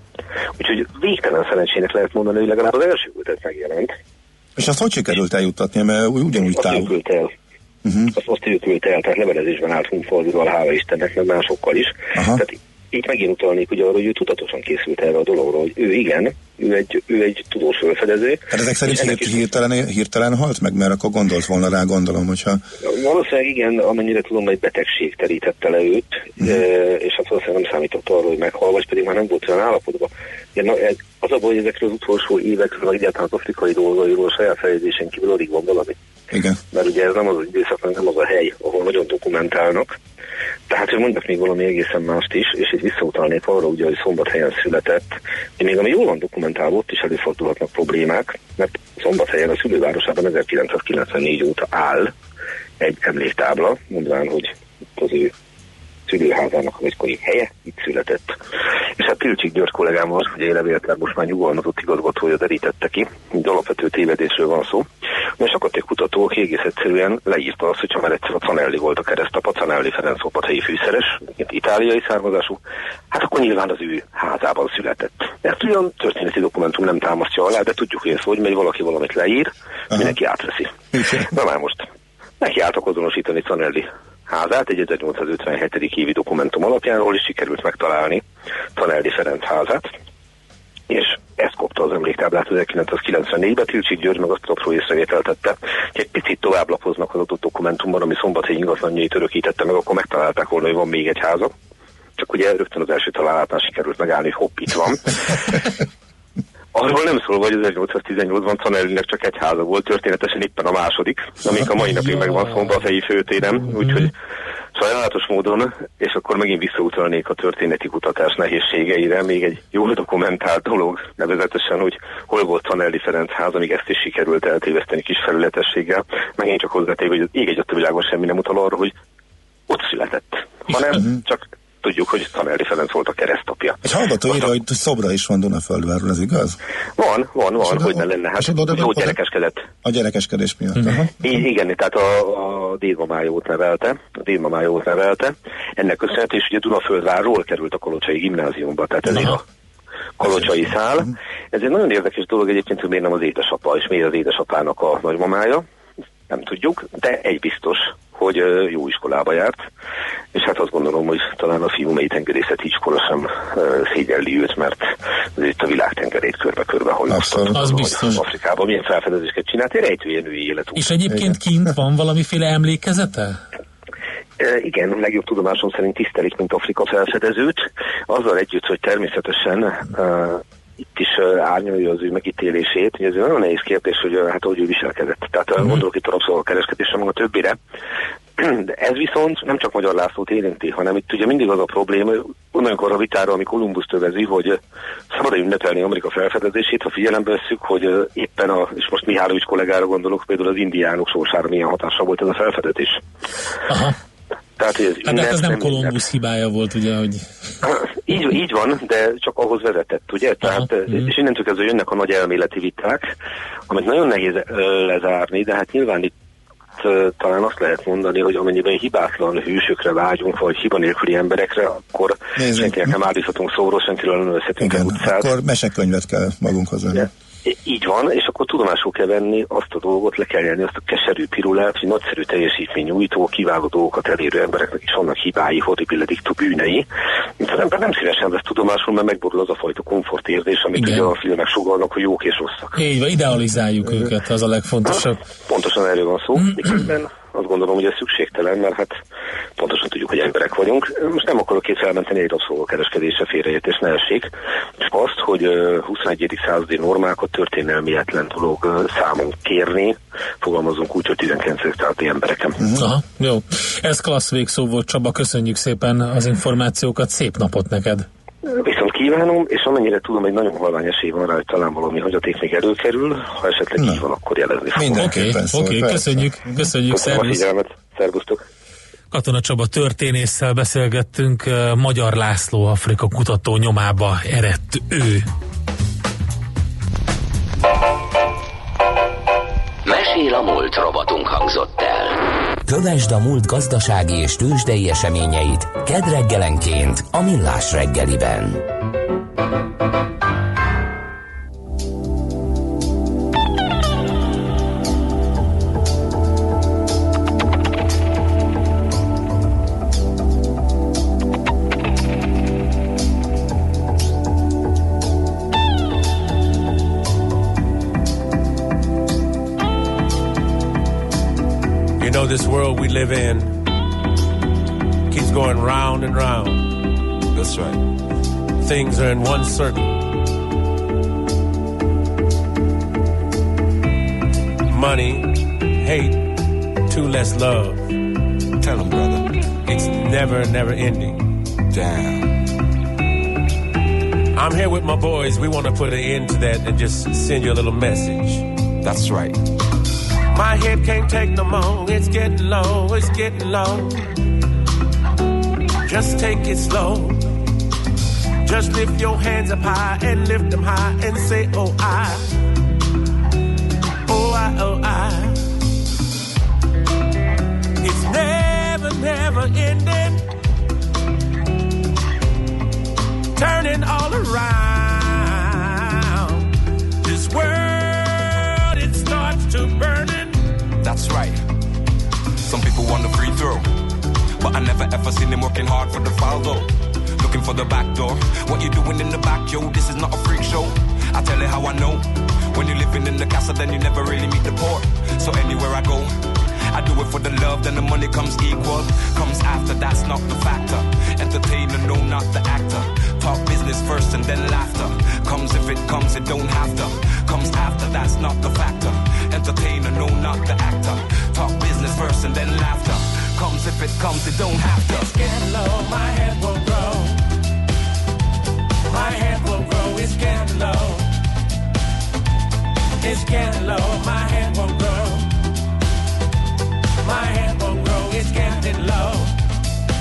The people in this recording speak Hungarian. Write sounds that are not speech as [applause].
Úgyhogy végtelen szerencsének lehet mondani, hogy legalább az első kötet megjelent. És azt hogy sikerült eljuttatni, mert ugyanúgy távol? el. Uh-huh. Azt, azt ő küldte el, tehát levelezésben állt Hunfaldival, hála Istennek, meg másokkal is. Aha. Tehát itt megint utalnék ugye arra, hogy ő tudatosan készült erre a dologról, hogy ő igen, ő egy, ő egy tudós felfedező. Hát ezek szerint hírt, hirtelen, hirtelen halt meg, mert akkor gondolt volna rá, gondolom, hogyha... Valószínűleg igen, amennyire tudom, egy betegség terítette le őt, uh-huh. és hát valószínűleg nem számított arra, hogy meghal, vagy pedig már nem volt olyan állapotban. Ja, az a baj, hogy ezekről az utolsó évekről, vagy egyáltalán az afrikai dolgairól a saját fejezésen kívül alig van valami. Igen. Mert ugye ez nem az időszak, nem az a hely, ahol nagyon dokumentálnak. Tehát, hogy mondjak még valami egészen mást is, és itt visszautalnék arra, ugye, hogy szombathelyen született, hogy még ami jól van dokumentálva, ott is előfordulhatnak problémák, mert szombathelyen a szülővárosában 1994 óta áll egy emléktábla, mondván, hogy az ő szülőházának a egykori helye, itt született. És hát Tilcsik György kollégám az, hogy élevéltel most már nyugalmazott igazgatója derítette ki, hogy alapvető tévedésről van szó. És akkor egy kutató, egész egyszerűen leírta azt, hogyha már egyszer a Canelli volt a keresztapa, Canelli Ferenc helyi fűszeres, itáliai származású, hát akkor nyilván az ő házában született. Ezt ugyan történeti dokumentum nem támasztja alá, de tudjuk, hogy ez hogy megy, valaki valamit leír, Aha. mindenki átveszi. Na már most neki álltak azonosítani Canelli házát, egy 1857. évi dokumentum alapján, ahol is sikerült megtalálni Taneldi Ferenc házát, és ezt kopta az emléktáblát 1994-ben, Tilcsik György meg azt apró észrevételt tette, hogy egy picit tovább lapoznak az adott dokumentumban, ami szombathelyi ingatlanjait örökítette meg, akkor megtalálták volna, hogy van még egy háza. Csak ugye rögtön az első találatnál sikerült megállni, hogy hopp, itt van. [laughs] Arról nem szól, hogy 1818-ban Canellinek csak egy háza volt, történetesen éppen a második, amik a mai napig megvan szombathelyi főtéren, úgyhogy sajnálatos módon, és akkor megint visszautalnék a történeti kutatás nehézségeire, még egy jól dokumentált dolog, nevezetesen, hogy hol volt Tanelli Ferenc ház, amíg ezt is sikerült eltéveszteni kis felületességgel. Megint csak hozzáték, hogy az ég egy a világon semmi nem utal arra, hogy ott született, hanem csak tudjuk, hogy Tanelli Ferenc volt a keresztapja. Egy hallgató írja, hogy szobra is van Dunaföldváról, ez igaz? Van, van, van, hogy ne lenne. Hát jó gyerekeskedett. A gyerekeskedés miatt. Uh-huh. I- igen, tehát a, a dédmamájót nevelte, a dédmamájót nevelte. Ennek köszönhető, és ugye Dunaföldvárról került a Kolocsai gimnáziumba, tehát ez a kolocsai szál. Uh-huh. Ez egy nagyon érdekes dolog egyébként, hogy miért nem az édesapa, és miért az édesapának a nagymamája nem tudjuk, de egy biztos, hogy jó iskolába járt, és hát azt gondolom, hogy talán a fiú mély tengerészeti iskola sem szégyelli őt, mert itt a világtengerét körbe-körbe hajlasztott. Az biztos. Afrikában milyen felfedezéseket csinált, egy rejtője női életút. És egyébként kint van valamiféle emlékezete? Igen, legjobb tudomásom szerint tisztelik, mint Afrika felfedezőt, azzal együtt, hogy természetesen itt is árnyalja az ő megítélését, hogy ez egy nagyon nehéz kérdés, hogy hát hogy ő viselkedett. Tehát uh-huh. gondolok itt a rabszolgakereskedésre, meg a többire. De ez viszont nem csak Magyar Lászlót érinti, hanem itt ugye mindig az a probléma, olyankor a vitára, ami Kolumbusz tövezi, hogy szabad ünnepelni Amerika felfedezését, ha figyelembe veszük, hogy éppen a, és most Mihálovics kollégára gondolok, például az indiánok sorsára milyen hatással volt ez a felfedezés. Aha. Tehát, hogy ez, hát de ez nem Kolumbusz hibája volt, ugye, hogy... [clears throat] Így, így van, de csak ahhoz vezetett, ugye? Tehát, Aha. és innentől kezdve jönnek a nagy elméleti viták, amit nagyon nehéz lezárni, de hát nyilván itt talán azt lehet mondani, hogy amennyiben hibátlan hősökre vágyunk, vagy hiba nélküli emberekre, akkor senkinek nem állíthatunk szóról, senkiről nem összetünk utcát. akkor mesekönyvet kell magunkhoz venni. Így van, és akkor tudomásul kell venni azt a dolgot, le kell jelni azt a keserű pirulát, hogy nagyszerű teljesítmény nyújtó, kiváló dolgokat elérő embereknek is vannak hibái, horribil addictu bűnei. Mint az ember nem szívesen vesz tudomásul, mert megborul az a fajta komfortérzés, amit Igen. ugye a filmek sugalnak, hogy jók és rosszak. Így van, idealizáljuk őket, az a legfontosabb. Pontosan erről van szó. Mm azt gondolom, hogy ez szükségtelen, mert hát pontosan tudjuk, hogy emberek vagyunk. Most nem akarok itt felmenteni egy kereskedése félreértés ne essék, csak azt, hogy 21. századi normákat történelmietlen dolog számon kérni, fogalmazunk úgy, hogy 19. századi embereken. Aha, jó. Ez klassz végszó volt, Csaba, köszönjük szépen az információkat, szép napot neked! Viszont kívánom, és amennyire tudom, egy nagyon halvány esély van rá, hogy talán valami hagyaték még előkerül, ha esetleg Na. így van, akkor jelezni fogom. Oké, okay, okay, köszönjük, köszönjük, szervusz. figyelmet, szervusztok. Katona Csaba történésszel beszélgettünk, Magyar László Afrika kutató nyomába eredt ő. Mesél a múlt robotunk hangzott el. Kövesd a múlt gazdasági és tőzsdei eseményeit kedd reggelenként a Millás reggeliben. This world we live in keeps going round and round. That's right. Things are in one circle. Money, hate, two less love. Tell them, brother. It's never, never ending. Damn. I'm here with my boys. We want to put an end to that and just send you a little message. That's right. My head can't take no more. It's getting low, it's getting low. Just take it slow. Just lift your hands up high and lift them high and say, Oh, I. Oh, I, oh, I. It's never, never ending. Turning all around. That's right. Some people want the free throw, but I never ever seen them working hard for the foul though. Looking for the back door. What you doing in the back, yo? This is not a freak show. I tell you how I know. When you're living in the castle, then you never really meet the poor. So anywhere I go, I do it for the love, then the money comes equal. Comes after, that's not the factor. Entertainer, no, not the actor. Talk business first and then laughter. Comes if it comes, it don't have to. Comes after, that's not the factor entertainer, no, not the actor. Talk business first and then laughter. Comes if it comes, it don't have to. It's getting low, my head will grow. My head will grow, it's getting low. It's getting low, my head will grow. My head will grow, it's getting low.